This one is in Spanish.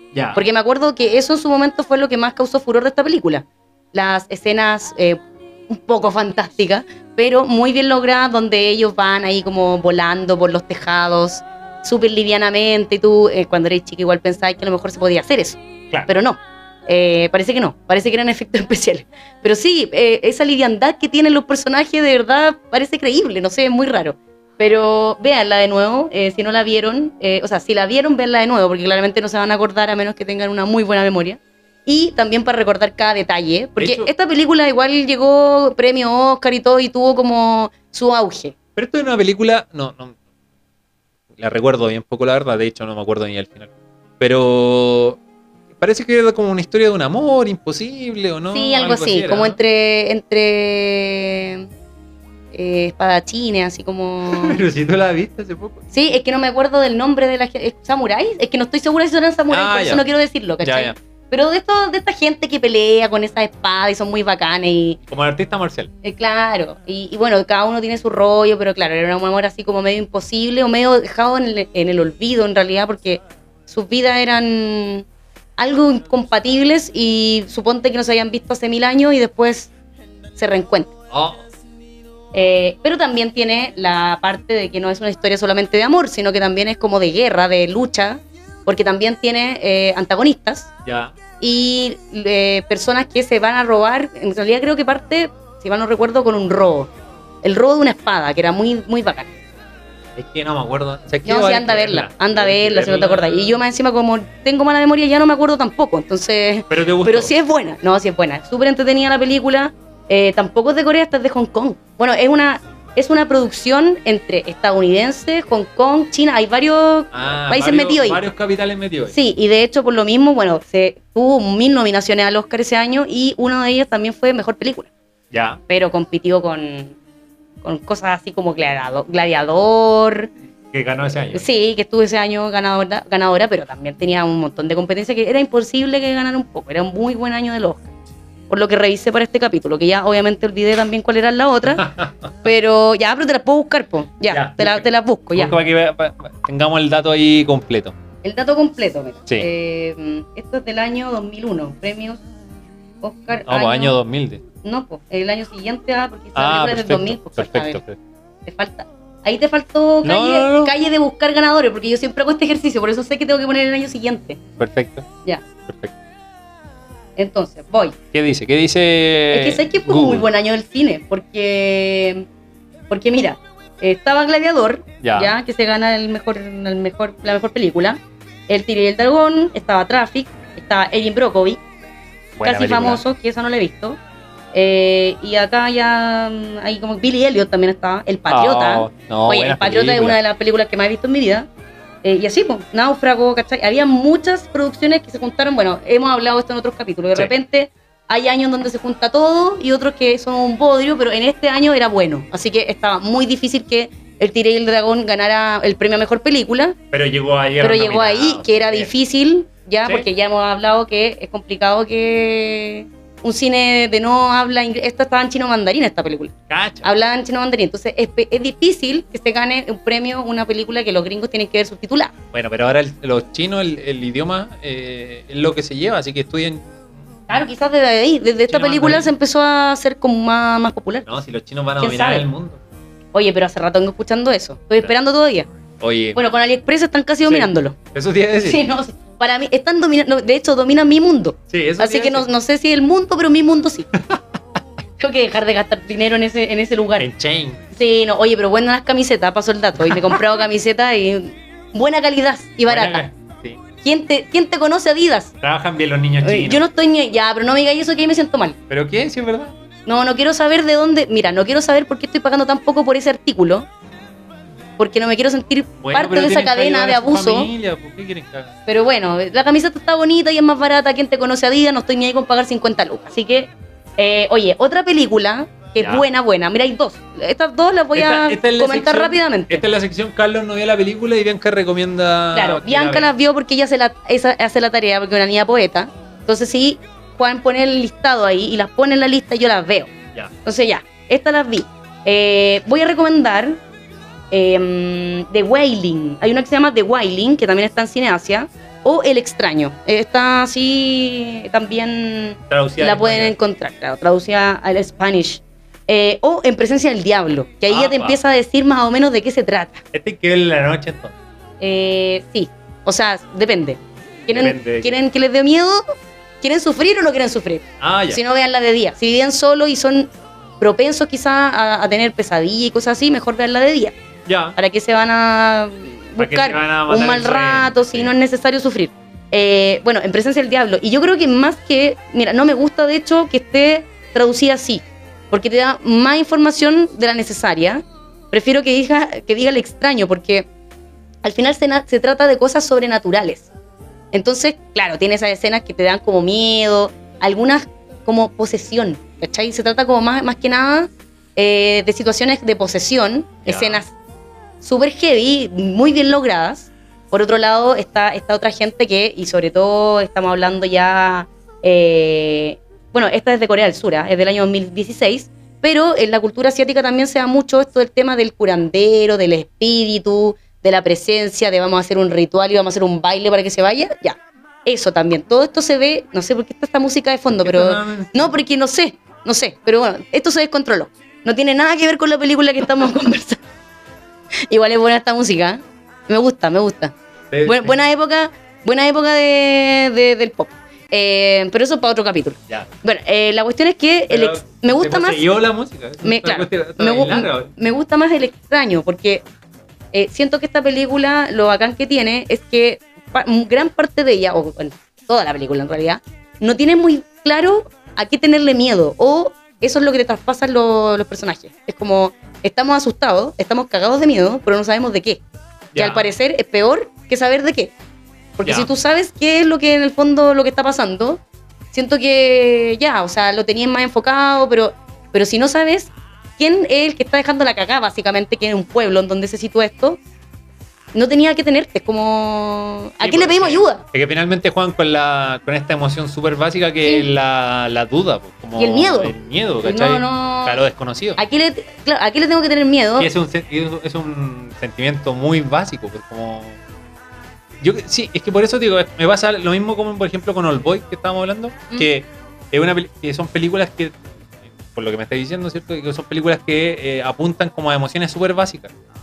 Ya. Porque me acuerdo que eso en su momento fue lo que más causó furor de esta película. Las escenas eh, un poco fantásticas, pero muy bien logradas, donde ellos van ahí como volando por los tejados, súper livianamente. Y tú, eh, cuando eres chica, igual pensabas que a lo mejor se podía hacer eso. Claro. Pero no. Eh, parece que no, parece que eran efectos especiales. Pero sí, eh, esa liviandad que tienen los personajes de verdad parece creíble, no sé, es muy raro. Pero véanla de nuevo, eh, si no la vieron, eh, o sea, si la vieron, véanla de nuevo, porque claramente no se van a acordar a menos que tengan una muy buena memoria. Y también para recordar cada detalle, porque hecho- esta película igual llegó premio Oscar y todo y tuvo como su auge. Pero esto es una película. No, no. La recuerdo bien poco, la verdad. De hecho, no me acuerdo ni al final. Pero. Parece que era como una historia de un amor imposible, ¿o no? sí, algo, así, era, como ¿no? entre entre eh, espadachines, así como... Pero si tú la viste hace poco. Sí, es que no me acuerdo del nombre de la gente. ¿Samuráis? Es que no estoy segura si eran samuráis, Ah, por ya. eso no quiero decirlo, Ya, ¿cachai? ya. Pero de, esto, de esta gente que pelea con esas espadas y son muy bacanes y... Como artista marcial. Eh, claro, y, y bueno, cada uno tiene su rollo, pero claro, era un amor así como medio imposible o medio dejado en el, en el olvido en realidad, porque sus vidas eran algo incompatibles y suponte que no se habían visto hace mil años y después se reencuentran. Oh, Eh, pero también tiene la parte de que no es una historia solamente de amor, sino que también es como de guerra, de lucha, porque también tiene eh, antagonistas ya. y eh, personas que se van a robar. En realidad creo que parte, si mal no recuerdo, con un robo. El robo de una espada, que era muy, muy bacán. Es que no me acuerdo. O sea, que No, hay sí, que anda a verla, anda a Hay que verla, si no te acordás. Y yo más encima, como tengo mala memoria, ya no me acuerdo tampoco. Entonces, Pero te gustó. pero sí es buena, no, sí es buena. Es Súper entretenida la película. Eh, tampoco es de Corea, esta es de Hong Kong. Bueno, es una, es una producción entre estadounidense, Hong Kong, China. Hay varios. Ah, países varios- metió ahí. Varios capitales metidos ahí. Sí, y de hecho, por lo mismo, bueno, se tuvo mil nominaciones al Oscar ese año y una de ellas también fue mejor película. Ya. Pero compitió con, con cosas así como gladiado- Gladiador, que ganó ese año. Sí, que estuve ese año ganadora, ganadora, pero también tenía un montón de competencia que era imposible que ganara un poco. Era un muy buen año del Oscar. Por lo que revisé para este capítulo, que ya obviamente olvidé también cuál era la otra. pero ya, pero te la puedo buscar, po. Ya, Ya, te, la, busca- te la busco, pues ya. Busca Para que vea- pa- pa- tengamos el dato ahí completo. El dato completo, mira. Sí. Eh, esto es del año 2001. Premios Oscar. No, pues, año 2000. de- No, pues el año siguiente, ah, porque esta Ah, película es del perfecto. 2000. Pues, a ver. perfecto, perfecto. Te falta. Ahí te faltó No, calle, no, no. calle de buscar ganadores, porque yo siempre hago este ejercicio, por eso sé que tengo que poner el año siguiente. perfecto. Ya. Perfecto. Entonces, voy. ¿Qué dice? ¿Qué dice? es que sé que fue un Eh, Google? muy buen año del cine, porque. Porque mira, estaba Gladiador, Ya. ya, que se gana el mejor, el mejor, la mejor película. El Tigre y el Dragón, estaba Traffic, estaba Erin Brockovich, Buena casi película. famoso, que esa no la he visto. Eh, y acá ya, mm, ahí como Billy Elliot también estaba, El Patriota. Ah, no, Oye, buena El Patriota es película. una de las películas que más he visto en mi vida. Eh, y así, pues, Náufrago, ¿cachai? Había muchas producciones que se juntaron. Bueno, hemos hablado de esto en otros capítulos. De Sí. repente hay años donde se junta todo y otros que son un bodrio, pero en este año era bueno. Así que estaba muy difícil que El Tigre y el Dragón ganara el premio a mejor película, Pero llegó ahí. Eh, pero llegó ahí, que era difícil, ya, Sí. porque ya hemos hablado que es complicado que un cine de no habla inglés. Esta estaba en chino mandarín, esta película Cacha. hablaban chino mandarín. Entonces es, pe- es difícil que se gane un premio una película que los gringos tienen que ver subtitulada. Bueno, pero ahora el- los chinos, el, el idioma eh, es lo que se lleva, así que estudien. Claro, quizás desde ahí, desde esta Mm. Chino película mandarín. se empezó a hacer como más, más popular. No, si los chinos van a ¿Quién dominar sabe? el mundo. Oye, pero hace rato vengo escuchando eso. Estoy esperando todavía. Oye, Bueno, con AliExpress están casi dominándolo. eso te iba a decir. Sí, no, sí. para mí están dominando, de hecho dominan mi mundo. Sí, eso Así te que iba a no, no sé si el mundo, pero mi mundo sí. Tengo que dejar de gastar dinero en ese, en ese lugar. decir. En chain. Sí, no, oye, pero buenas las camisetas, paso el dato. Hoy me he comprado camisetas y buena calidad y barata. Bueno, sí. ¿Quién te, quién te conoce Adidas? Trabajan bien los niños Oye, chinos. Yo no estoy ni ya, pero no me digáis eso que ahí me siento mal. ¿Pero qué? Sí, es verdad. No, no quiero saber de dónde. Mira, no quiero saber por qué estoy pagando tan poco por ese artículo. Porque no me quiero sentir Bueno, parte pero de esa tienen que cadena ayudar de a su abuso. familia, ¿por qué quieren que haga? Pero bueno, la camiseta está bonita y es más barata. Quien te conoce Adidas, no estoy ni ahí con pagar 50 lucas. Así que, eh, oye, otra película que Ya. es buena, buena. Mira, hay dos. Estas dos las voy a Esta- esta es la comentar sección- rápidamente. Esta es la sección Carlos no vio la película y Bianca recomienda. Claro, que Bianca la las vio porque ella hace la, esa- hace la tarea, porque es una niña poeta. Entonces sí, Juan pone el listado ahí y las pone en la lista y yo las veo. vea. Ya. Entonces ya, estas las vi. Eh, voy a recomendar em, The Wailing. Hay una que se llama The Wailing, que también está en Cineasia. O El Extraño. Eh, Está así también Traducida la al pueden español. encontrar, claro, traducida al Spanish. Eh, o En Presencia del Diablo, que ahí Ah, ya te va. empieza a decir más o menos de qué se trata. Este hay que ver en la noche entonces. Eh, sí, o sea, depende. ¿Quieren, Depende. ¿Quieren que les dé miedo? ¿Quieren sufrir o no quieren sufrir? Ah, ya. Si no, veanla de día. Si viven solo y son propensos quizá a, a tener pesadilla y cosas así, mejor veanla de día. ya. ¿Para qué se van a ¿Para qué buscar se van a matar un mal entre- rato si sí. no es necesario sufrir? Eh, bueno, en presencia del diablo. Y yo creo que más que, mira, no me gusta de hecho que esté traducida así, porque te da más información de la necesaria. Prefiero que diga, que diga el extraño, porque al final se, na- se trata de cosas sobrenaturales. Entonces, claro, tiene esas escenas que te dan como miedo, algunas como posesión, ¿cachai? Se trata como más, más que nada eh, de situaciones de posesión, Ya. escenas súper heavy, muy bien logradas. Por otro lado, está esta otra gente que, y sobre todo estamos hablando ya, eh, bueno, esta es de Corea del Sur, ah, es del año 2016, pero en la cultura asiática también se da mucho esto del tema del curandero, del espíritu, de la presencia, de vamos a hacer un ritual y vamos a hacer un baile para que se vaya, ya. Eso también, todo esto se ve, no sé por qué está esta música de fondo, pero... No, porque no sé, no sé. Pero bueno, esto se descontroló. No tiene nada que ver con la película que estamos conversando. Igual es buena esta música. ¿eh? Me gusta, me gusta. Te- Buena, te- buena época, buena época de, de- del pop. Eh, pero eso es para otro capítulo. Ya. Bueno, eh, la cuestión es que el Pero ex- me gusta te más. poseyó la música. Me, Esta claro, cuestión- esta me, gu- bailar, ahora. me gusta más el extraño, porque eh, siento que esta película, lo bacán que tiene, es que pa- m- gran parte de ella, o bueno, toda la película en realidad, no tiene muy claro a qué tenerle miedo, o eso es lo que te traspasan lo- los personajes. Es como, estamos asustados, estamos cagados de miedo, pero no sabemos de qué. Que Ya. al parecer es peor que saber de qué. Porque Ya. si tú sabes qué es lo que en el fondo lo que está pasando, siento que ya, o sea, lo tenías más enfocado, pero, pero si no sabes quién es el que está dejando la cagada, básicamente, que en un pueblo en donde se sitúa esto, no tenía que tenerte. Es como. ¿A Sí, quién le pedimos porque- ayuda? Es que finalmente juegan con la con esta emoción súper básica que Sí. es la, la duda. pues, Como Y el miedo. El miedo, No, ¿cachai? no. A lo desconocido. ¿A quién le, claro, ¿a quién le tengo que tener miedo? Y es un, sen- es un- es un sentimiento muy básico, pues, como... Yo, que- sí, es que por eso digo, es- me pasa lo mismo como por ejemplo con Old Boy que estábamos hablando, Mm. que, es una, peli- que son películas que, por lo que me estáis diciendo, ¿cierto? Que son películas que eh, apuntan como a emociones súper básicas,